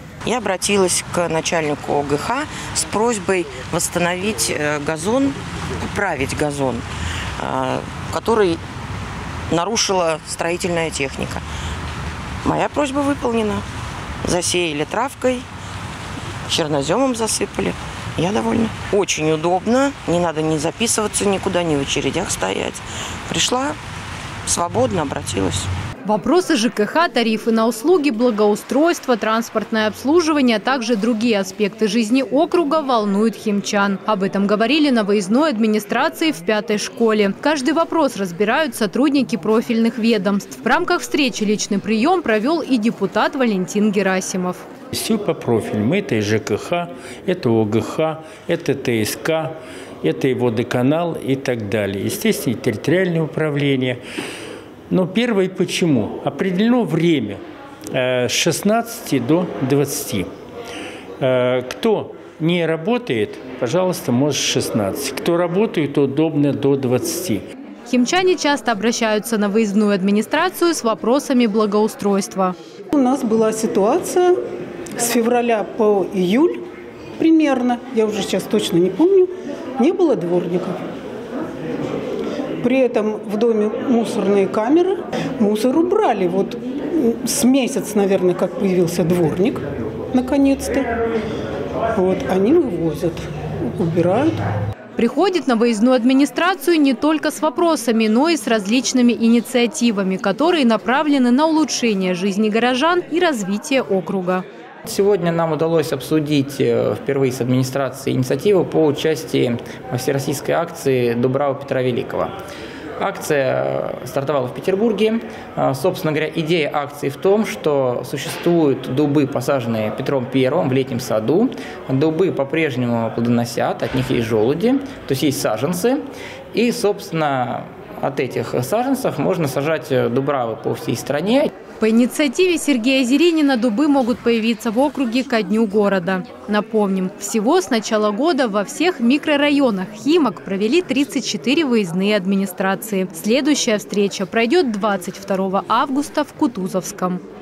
Я обратилась к начальнику ОГХ с просьбой восстановить э, газон, поправить газон, э, который нарушила строительная техника. Моя просьба выполнена. Засеяли травкой, черноземом засыпали. Я довольна. Очень удобно. Не надо ни записываться никуда, ни в очередях стоять. Пришла, свободно обратилась. Вопросы ЖКХ, тарифы на услуги, благоустройство, транспортное обслуживание, а также другие аспекты жизни округа волнуют химчан. Об этом говорили на выездной администрации в пятой школе. Каждый вопрос разбирают сотрудники профильных ведомств. В рамках встречи личный прием провел и депутат Валентин Герасимов. Все по профилям. Это и ЖКХ, это ОГХ, это ТСК, это и водоканал и так далее. Естественно, территориальное управление. Но первое почему? Определено время э, с 16 до 20. Э, кто не работает, пожалуйста, может 16. Кто работает, удобно до 20. Химчане часто обращаются на выездную администрацию с вопросами благоустройства. У нас была ситуация с февраля по июль примерно, я уже сейчас точно не помню, не было дворников. При этом в доме мусорные камеры, мусор убрали. Вот с месяц, наверное, как появился дворник, наконец-то. Вот, они вывозят, убирают. Приходит на выездную администрацию не только с вопросами, но и с различными инициативами, которые направлены на улучшение жизни горожан и развитие округа. Сегодня нам удалось обсудить э, впервые с администрацией инициативу по участию во всероссийской акции Дубрава Петра Великого. Акция э, стартовала в Петербурге. Э, собственно говоря, идея акции в том, что существуют дубы, посаженные Петром Первым в летнем саду. Дубы по-прежнему плодоносят, от них есть желуди, то есть есть саженцы. И, собственно, от этих саженцев можно сажать дубравы по всей стране. По инициативе Сергея Зеренина дубы могут появиться в округе ко дню города. Напомним, всего с начала года во всех микрорайонах Химок провели 34 выездные администрации. Следующая встреча пройдет 22 августа в Кутузовском.